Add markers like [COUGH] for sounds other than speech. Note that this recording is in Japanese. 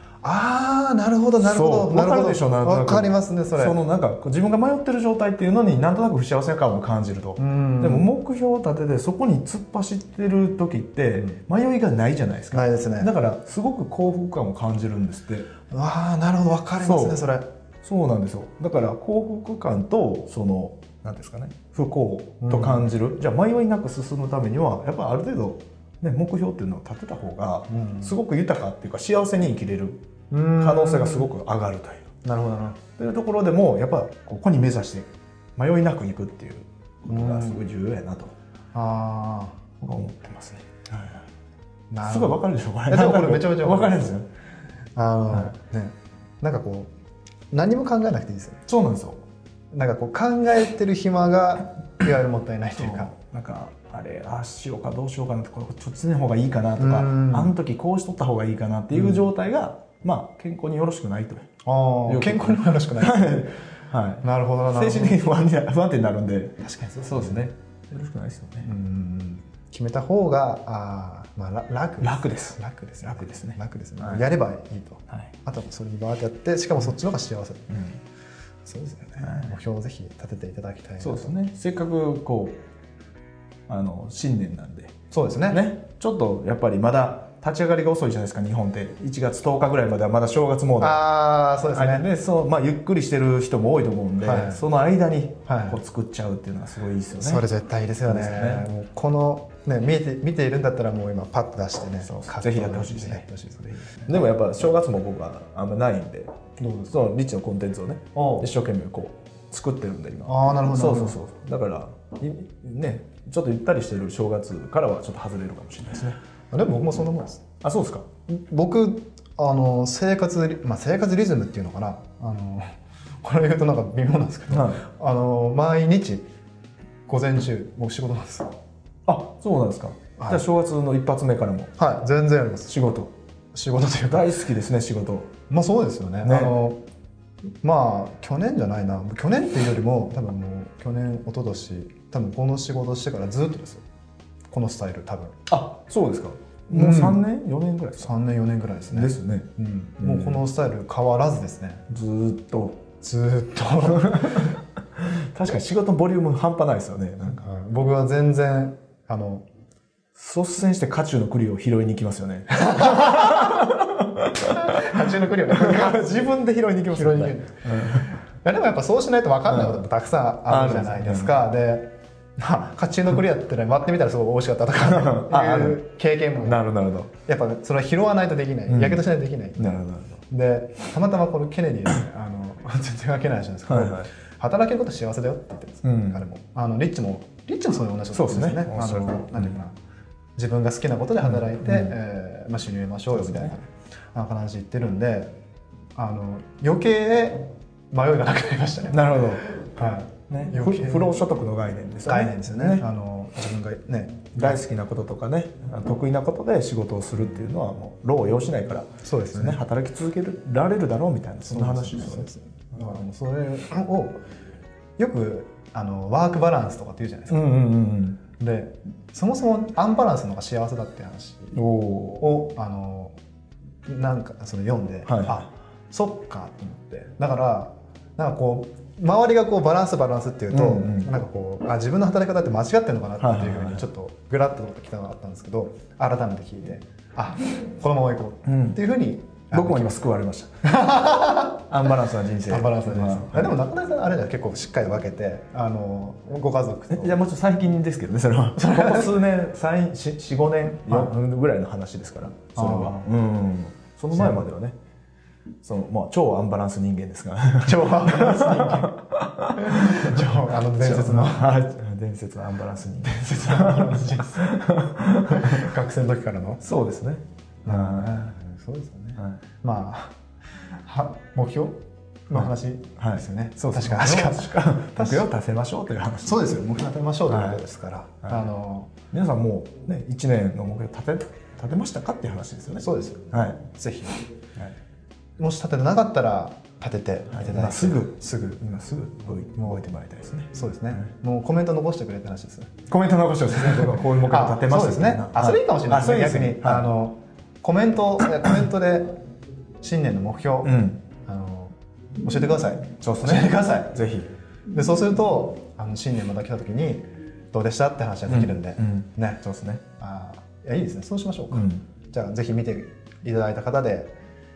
ああなるほどなるほどそうなわるかほるどでしょなんとなくわかりますねそれ。そのなんか自分が迷ってる状態っていうのになんとなく不幸せ感を感じると。うんでも目標を立ててそこに突っ走ってる時って迷いがないじゃないですか、ないですねだ。からすごく幸福感を感じるんですってああなるほどわかりますそねうそれ。そうなんですよだから幸福感とその何ですかね不幸と感じる、じゃあ迷いなく進むためにはやっぱりある程度、ね、目標っていうのを立てた方がうんすごく豊かっていうか幸せに生きれる可可能性がすい。ごく上がるという。なるほどなるというところでもやっぱここに目指して迷いなく行くっていうことがすごい重要やなとほど。あ僕は思ってますね。はいはいあなるすごほいど。わかるでしょこえれ。でもこれめちゃめちゃわわかかるるんですよ。あの、はねなんかこう何も考えなくていいですよね。そうなんですよ。なんかこう考えてる暇がいわゆるもったいないというか。なんかあれああしようかどうしようかなとかこっちの方がいいかなとうんかあの時こうしとった方がいいかなっていう状態が、まあ健康によろしくないという。あよあく健康にもよろしく [LAUGHS] ない。は [LAUGHS] なるほどなるほどい。精神的に不安にな不安定になるんで。確かにそうですそうですね。よろしくないですよね。うん決めた方があー、まあ、ら楽楽です楽です楽ですね楽ですね、はいやればいいとはい、あとはそれにバーってやってしかもそっちの方が幸せうんそうですよね、はい目標をぜひ立てていただきたいなとそうですねせっかくこうあの新年なんでそうですねねちょっとやっぱりまだ立ち上がりが遅いじゃないですか日本って1月10日ぐらいまではまだ正月モードああそうですね、あれねそうまあ、ゆっくりしてる人も多いと思うんで、はいその間にはいこう作っちゃうっていうのはすごいいいですよね。それ絶対いいですよねそうですねもうこのね見えて見ているんだったらもう今パッと出してねそうカットぜひやってほしいですねやってほしいですねでもやっぱ正月も僕はあんまないんでどうですかそのリッチのコンテンツをねおう一生懸命こう作ってるんで今あーなるほどなそるうほそどうそうだからいねちょっとゆったりしてる正月からはちょっと外れるかもしれないですねあでも僕もそんなもんですあそうですか僕あの生活リ、まあ、生活リズムっていうのかなあの [LAUGHS] これ言うとなんか微妙なんですけどはいあの毎日午前中もう仕事なんですあそうなんですか、じゃあ正月の一発目からもはい全然あります仕事仕事というか大好きですね仕事まあそうですよねねあのまあ去年じゃないな去年っていうよりも多分もう去年一昨年多分この仕事してからずっとですよこのスタイル多分あそうですかもう3年、4年ぐらいですか3年4年ぐらいですねですねうん、うんもうこのスタイル変わらずですねずーっとずーっ [LAUGHS] と確かに仕事のボリューム半端ないですよねなんか僕は全然あの率先して渦中の栗を拾いに行きますよね発注のクリアが [LAUGHS] 自分で拾いに行きますよ拾いに行ねくいやでもやっぱそうしないと分かんないこともたくさんあるじゃないですか、でまあカチンのクリアってね割ってみたらすごい美味しかったとああか [LAUGHS] いるう経験も [LAUGHS] なるほどなるほやっぱそれは拾わないとできない、うんやけどしないとできないどなるほどなるほどでたまたまこのケネディですねあの [LAUGHS] 全然関係ないじゃないですか、はいはい働けること幸せだよって言ってるんです、うん彼もあのリッチもリッチもそういう同じことそうですねあそうそのうなんていうかな、自分が好きなことで働いて、うんうんえーまあ、収入得ましょうよみたいな、そうであの話言ってるんであの余計迷いがなくなりましたね、なるほはど、ね、余計不不労所得の概念ですい、よね概念ですよねあの自分がね大好きなこととかね得意なことで仕事をするっていうのはもう労を要しないからそうでですね働き続けられるだろうみたいなそんな話ですよねねだからもうそれをよくあのワークバランスとかって言うじゃないですか、うんうんうんでそもそもアンバランスの方が幸せだって話うんおおをあのなんかその読んで、はいあそっかと思ってだからなんかこう周りがこうバランスバランスっていうと、うんうんなんかこうあ自分の働き方って間違ってるのかなっていうはいふはういにはいちょっとグラッときたのがあったんですけど改めて聞いてあこのままいこううんっていうふうに、僕も今救われました [LAUGHS] アンバランスな人生アンバランスなんです、まあでも中谷さんあれじゃ結構しっかり分けてあのご家族とい [LAUGHS] やもちろん最近ですけどねそれはここ数年45年はよぐらいの話ですからそれはあうんその前まではねそのまあ超アンバランス人間ですから超アンバランス人間超あの [LAUGHS] 伝 [LAUGHS] 説のはい伝説のアンバランス人間学生の時からの [LAUGHS] そうですねはそうですよねいはいまあは目標の話はいですよね、そう確か確か確か目標を達成ましょうという話そうですよ目標立てましょうというこはといですから、はいあの皆さんもうね1年の目標立て立てましたかっていう話ですよねそうですよはいぜひはいもし立ててなかったら立てていただいて、今すぐすぐ今すぐ動い動いてもらいたいですねそうですね、はいもうコメント残してくれって話ですよコメント残してほしいですね僕はこういう目標立てまあしそうたですねあそれいいかもしれないですね逆に、あののコメントコメントで新年の目標、うんあの教えてくださいそうです教えてくねださいぜひでそうするとあの新年また来た時にどうでしたって話ができるんで、うんうんねそうですねあーいやいいですねそうしましょうか、うんじゃあぜひ見ていただいた方で